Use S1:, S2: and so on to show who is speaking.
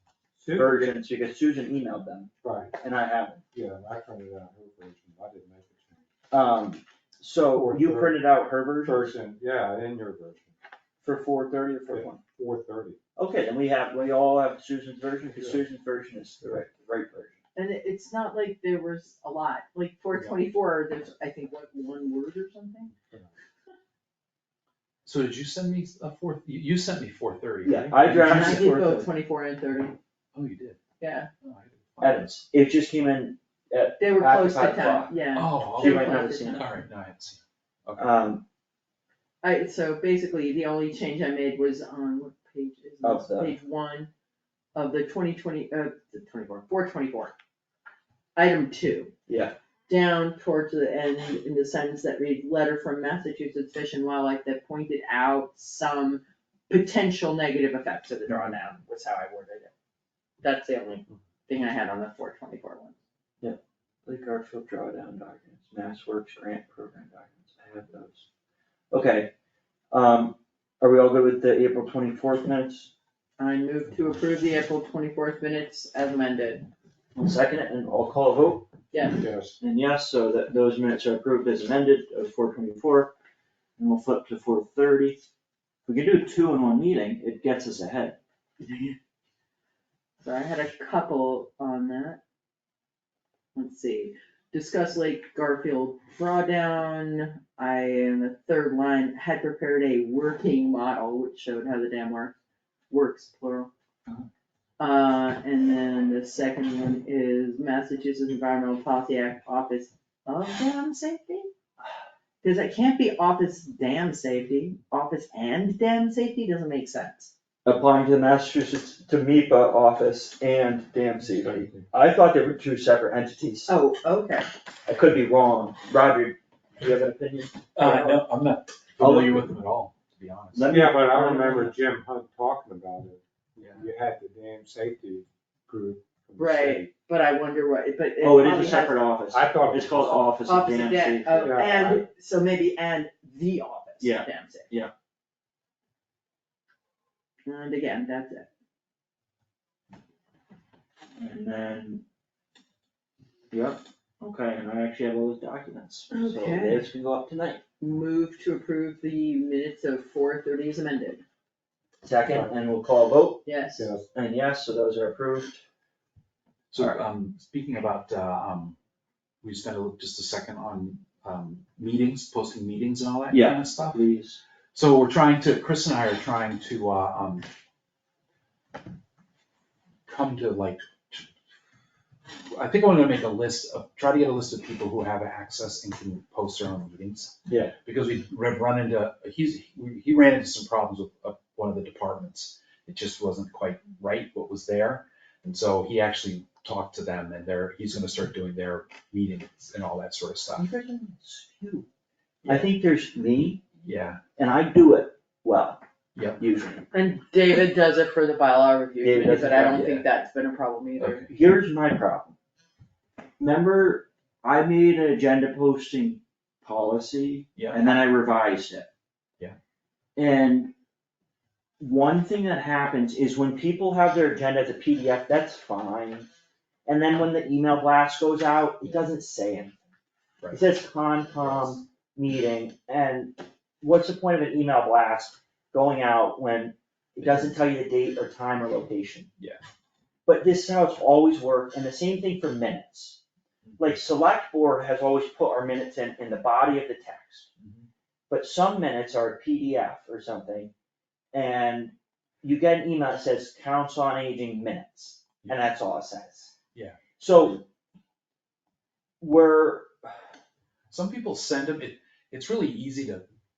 S1: versions, because Susan emailed them,
S2: Right,
S1: and I haven't.
S2: yeah, I printed out her version, I didn't make the
S1: Um, so
S2: Four
S1: you
S2: thirty.
S1: printed out her
S2: change.
S1: version
S2: Version, yeah, in your version,
S1: for four thirty or four one?
S2: four thirty.
S1: Okay, then we have, we all have Susan's version, because
S2: Yeah.
S1: Susan's version is the right, the right version.
S3: And it, it's not like there was a lot, like four twenty-four, there's, I think, what, one word or something?
S4: So did you send me a fourth, you, you sent me four thirty,
S1: Yeah,
S4: right?
S1: I
S4: Did you
S3: And
S1: drafted-
S3: I
S4: send-
S3: did both twenty-four and thirty,
S4: Oh, you did.
S3: yeah,
S4: Oh, I didn't find it.
S1: Edits, it just came in,
S3: they were
S1: After
S3: close to
S1: five
S3: ten,
S1: o'clock.
S3: yeah.
S4: Oh,
S1: She
S4: okay.
S3: They were
S1: might not
S3: close
S1: have
S3: to
S1: seen it.
S3: 10.
S4: all right, no, I haven't seen
S1: um,
S3: I, so basically, the only change I made was on, what page is
S1: Of
S3: this,
S1: the-
S3: page one of the twenty twenty, uh, the twenty-four, four twenty-four. Item two.
S1: Yeah.
S3: Down towards the end, in the sentence that reads, letter from Massachusetts Fish and Wildlife that pointed out some potential negative effects of the drawdown, was how I worded it. That's the only thing I had on the four twenty-four one.
S1: Lake Garfield drawdown documents, Mass Works grant program documents, I have those. Okay, um, are we all good with the April twenty-fourth minutes?
S3: I move to approve the April twenty-fourth minutes as amended,
S1: One second, and I'll call a vote,
S3: yes.
S2: Yes,
S1: and yes, so that those minutes are approved as amended, of four twenty-four, and we'll flip to four thirty. If we could do two in one meeting, it gets us ahead.
S3: So I had a couple on that. Let's see, discuss Lake Garfield drawdown, I, in the third line, had prepared a working model which showed how the dam works, works plural.
S1: Uh-huh.
S3: Uh, and then the second one is Massachusetts Environmental Policy Act Office of Dam Safety? Cause it can't be Office Dam Safety, Office and Dam Safety doesn't make sense.
S1: Applying to the Massachusetts, to MEPA office and dam safety.
S2: exactly.
S1: I thought they were two separate entities,
S3: Oh, okay.
S1: I could be wrong, Roger, do you have an opinion?
S4: it. Uh, no, I'm not familiar with them at all, to be honest.
S1: Let me-
S2: Yeah, but I remember Jim Hunt talking about it, you had the damn safety group from the
S3: Right.
S2: city.
S3: But I wonder what, but it
S1: Oh,
S3: probably
S1: it
S3: has.
S1: is a separate office.
S2: I thought. it
S1: It's called
S2: was-
S1: Office of
S3: Office
S1: Dam
S3: of
S1: Safety.
S3: Dam, oh,
S2: Yeah,
S3: and, so maybe and the office
S1: Yeah,
S3: of Dam Safety.
S1: yeah.
S3: And again, that's it.
S1: And then, yep, okay, and I actually have all those documents, so
S3: Okay.
S1: this can go up tonight.
S3: Move to approve the minutes of four thirty is amended.
S1: Second, and we'll call a vote,
S3: Yes.
S2: Yes,
S1: and yes, so those are approved.
S4: So,
S1: Alright.
S4: um, speaking about, uh, um, we spent a little- just a second on, um, meetings, posting meetings and all that kind
S1: Yeah.
S4: of stuff.
S1: Please.
S4: So we're trying to, Chris and I are trying to, uh, um, come to like, I think I'm gonna make a list of, try to get a list of people who have access and can post their own meetings.
S1: Yeah.
S4: Because we've run into, he's, he ran into some problems with uh, one of the departments. It just wasn't quite right what was there. And so he actually talked to them and they're, he's gonna start doing their meetings and all that sort of
S1: You
S4: stuff.
S1: guys are few. I think there's me,
S4: Yeah,
S1: and I do it well.
S4: Yep.
S1: Usually.
S3: And David does it for the bylaw review,
S1: David
S3: committee,
S1: does it,
S3: but I don't
S1: yeah.
S3: think that's been a problem either.
S4: okay,
S1: Here's my problem. Remember, I made an agenda posting policy
S4: yeah.
S1: And then I revised it.
S4: Yeah.
S1: And one thing that happens is when people have their agenda as a PDF, that's fine. And then when the email blast goes out, it doesn't say anything.
S4: Right.
S1: It says Concom meeting, and what's the point of an email blast going out when it doesn't tell you the date or time or location?
S4: Yeah.
S1: But this is how it's always worked, and the same thing for minutes. Like select board has always put our minutes in, in the body of the text.
S4: Mhm.
S1: But some minutes are a PDF or something, and you get an email that says council on aging minutes, and that's all it says.
S4: Yeah.
S1: So we're,
S4: Some people send them, it, it's really easy to,